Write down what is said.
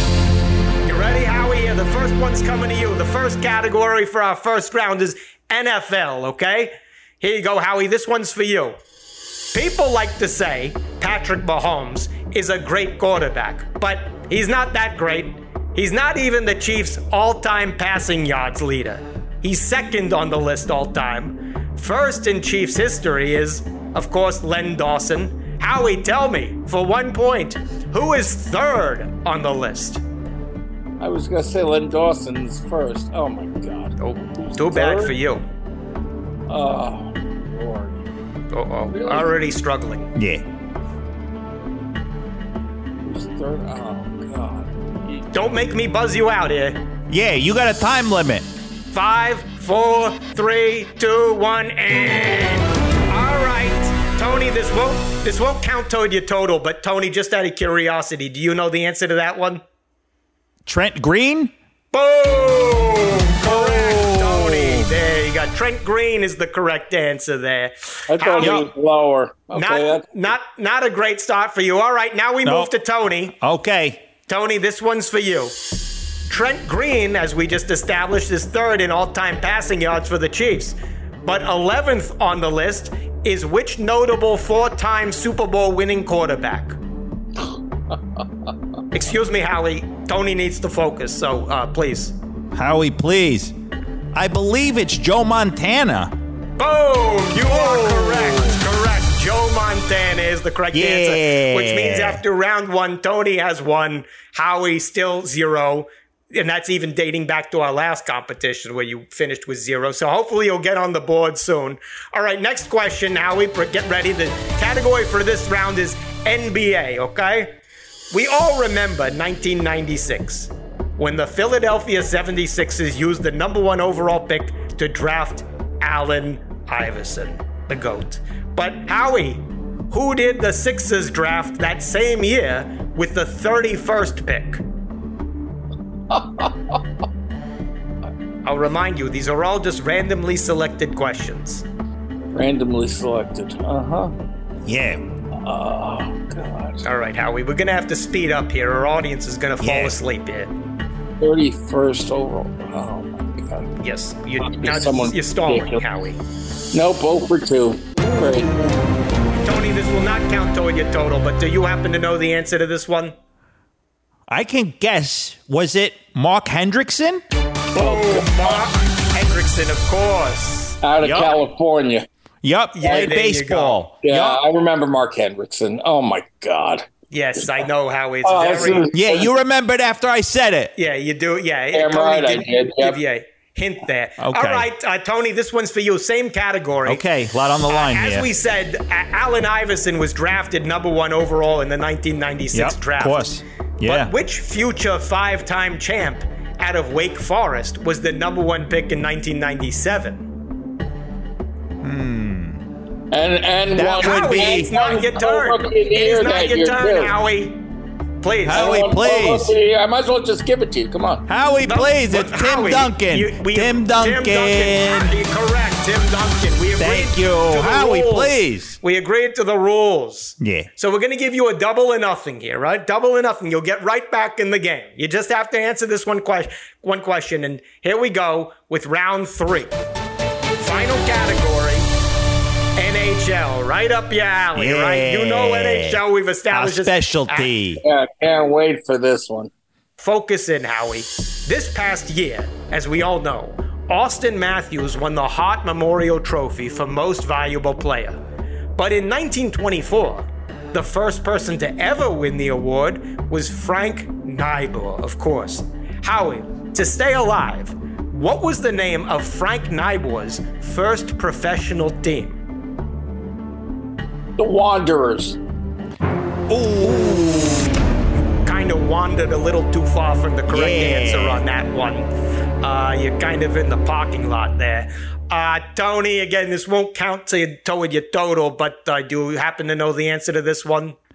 You ready, Howie? Here, The first one's coming to you. The first category for our first round is NFL, okay? Here you go, Howie. This one's for you. People like to say Patrick Mahomes is a great quarterback, but he's not that great. He's not even the Chiefs' all time passing yards leader. He's second on the list all time. First in Chiefs history is, of course, Len Dawson. Howie, tell me, for one point, who is third on the list? I was gonna say Len Dawson's first. Oh my god. Oh, too bad Third? for you. Oh lord. Uh oh. Already struggling. Yeah. Who's third? Oh god. Don't make me buzz you out here. Yeah, you got a time limit. Five, four, three, two, one, and all right. Tony, this won't this won't count toward your total, but Tony, just out of curiosity, do you know the answer to that one? Trent Green? Boom! Correct, Tony. There you go. Trent Green is the correct answer there. I thought he Howie, was lower. Okay, not, that's not not a great start for you. All right, now we No. move to Tony. Okay. Tony, this one's for you. Trent Green, as we just established, is third in all time passing yards for the Chiefs. But 11th on the list is which notable four time Super Bowl winning quarterback? Excuse me, Howie. Tony needs to focus, so uh, please. Howie, please. I believe it's Joe Montana. Boom! You are correct. Correct. Joe Montana is the correct answer, which means Yeah. after round one, Tony has one, Howie still zero. And that's even dating back to our last competition where you finished with zero. So hopefully you'll get on the board soon. All right, next question, Howie. pr- Get ready. The category for this round is NBA, okay? We all remember 1996 when the Philadelphia 76ers used the number one overall pick to draft Allen Iverson, the GOAT. But Howie, who did the Sixers draft that same year with the 31st pick? I'll remind you, these are all just randomly selected questions. randomly selected. Uh huh. Yeah. Uh-huh. Oh god. All right, Howie, we're gonna have to speed up here. Our audience is gonna fall asleep here. 31st overall. Oh, my God. Yes, you, Now you're stalling, Howie. Nope, 0 for 2. Great. Tony, this will not count toward your total, but do you happen to know the answer to this one? I can guess. Was it Mark Hendrickson? Oh, Mark Hendrickson, of course. Out of Yup. California. Yep, Yeah, played there you baseball. go. Yeah, I remember Mark Hendrickson. Oh, my God. Yes, I know, Howie. It's Oh, I very. see. Yeah, you remembered after I said it. Yeah, you do. Yeah, Damn Tony right I did, yep. give you a hint there. All Okay. right, uh, Tony, this one's for you. Same category. Okay, a lot on the Uh, line as here. we said, A- Allen Iverson was drafted number one overall in the 1996 Yep, draft. Of course. Yeah. But which future five time champ out of Wake Forest was the number one pick in 1997? Hmm. And, and That one- would be- It's not your turn. Rookie of the It's Year not that your year, turn, too. Howie. Please. Howie, One- please. Rookie of the Year. I might as well just give it to you. Come on. Howie, please. It's Tim Howie, Duncan. you- we- Tim Duncan. You're correct, Tim Duncan. We agreed Thank you. to the Howie, rules. please. We agreed to the rules. Yeah. So we're going to give you a double or nothing here, right? Double or nothing. You'll get right back in the game. You just have to answer this one question. One question, and here we go with round three. Final category. NHL, right up your alley, right? You know Yeah. NHL. We've established Our this. specialty. Yeah, I can't wait for this one. Focus in, Howie. This past year, as we all know, Austin Matthews won the Hart Memorial Trophy for Most Valuable Player. But in 1924, the first person to ever win the award was Frank Nybor, of course. Howie, to stay alive, what was the name of Frank Nybor's first professional team? The Wanderers. Kind of wandered a little too far from the correct Yeah. answer on that one. Uh, you're kind of in the parking lot there. Uh, Tony, again, this won't count to toward your total, but uh, do you happen to know the answer to this one?